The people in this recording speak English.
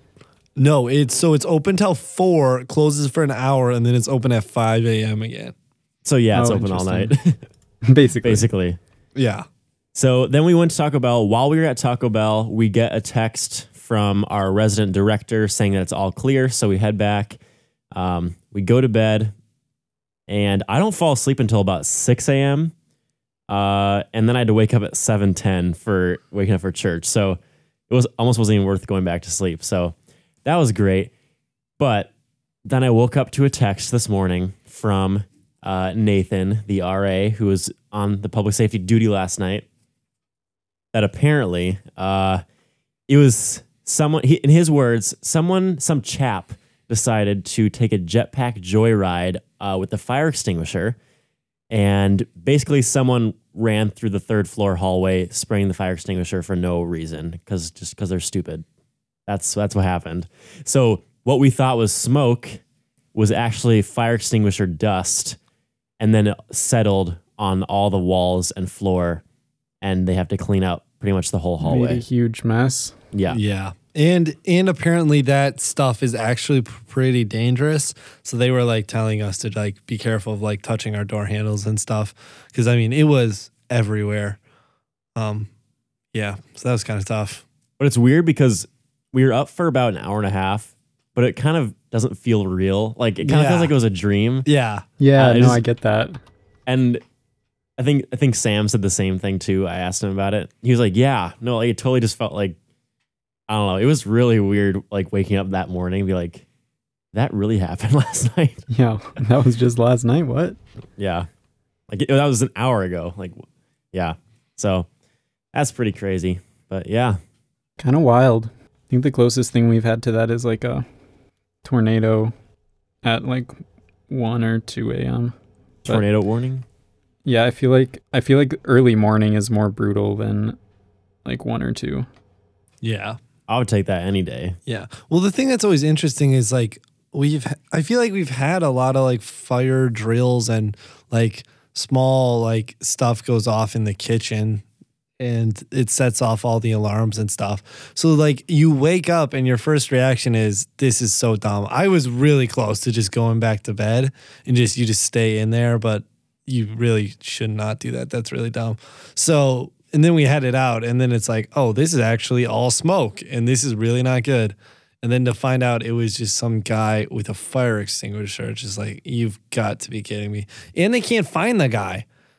No, it's so it's open till four, closes for an hour, and then it's open at five a.m. again. so yeah, it's Oh, open all night, interesting. Basically. basically. Yeah. So then we went to Taco Bell. While we were at Taco Bell, we get a text from our resident director saying that it's all clear. So we head back. Um, we go to bed, and I don't fall asleep until about six a.m. Uh, and then I had to wake up at seven ten for waking up for church. So it was almost wasn't even worth going back to sleep. So that was great. But then I woke up to a text this morning from uh, uh, Nathan, the RA, who was on the public safety duty last night, that apparently uh, it was someone, he, in his words, someone, some chap decided to take a jetpack joyride uh, with the fire extinguisher. And basically, someone ran through the third floor hallway spraying the fire extinguisher for no reason because just because they're stupid. That's that's what happened. So what we thought was smoke was actually fire extinguisher dust, and then it settled on all the walls and floor, and they have to clean up pretty much the whole Made a hallway. huge mess. Yeah, Yeah. And and apparently that stuff is actually p- pretty dangerous. So they were like telling us to like be careful of like touching our door handles and stuff cuz I mean it was everywhere. Um yeah, so that was kind of tough. but it's weird because we were up for about an hour and a half, but it kind of doesn't feel real. Like it kind of Yeah. feels like it was a dream. Yeah. Yeah, Uh, it no, is- I get that. And I think I think Sam said the same thing too. I asked him about it. He was like, "Yeah, no, like, it totally just felt like I don't know. It was really weird, like waking up that morning, and be like, that really happened last night. Yeah, that was just last night. What? yeah, like it, that was an hour ago. Like, yeah. So that's pretty crazy. But yeah, Kind of wild. I think the closest thing we've had to that is like a tornado at like 1 or 2 a.m. But- tornado warning. Yeah, I feel like I feel like early morning is more brutal than like 1 or 2. Yeah. I would take that any day. Yeah. Well, the thing that's always interesting is like we've I feel like we've had a lot of like fire drills and like small like stuff goes off in the kitchen and it sets off all the alarms and stuff. So like you wake up and your first reaction is this is so dumb. I was really close to just going back to bed and just you just stay in there but you really should not do that. That's really dumb. So, and then we had it out, and then it's like, oh, this is actually all smoke, and this is really not good. And then to find out it was just some guy with a fire extinguisher, it's just like, you've got to be kidding me. And they can't find the guy.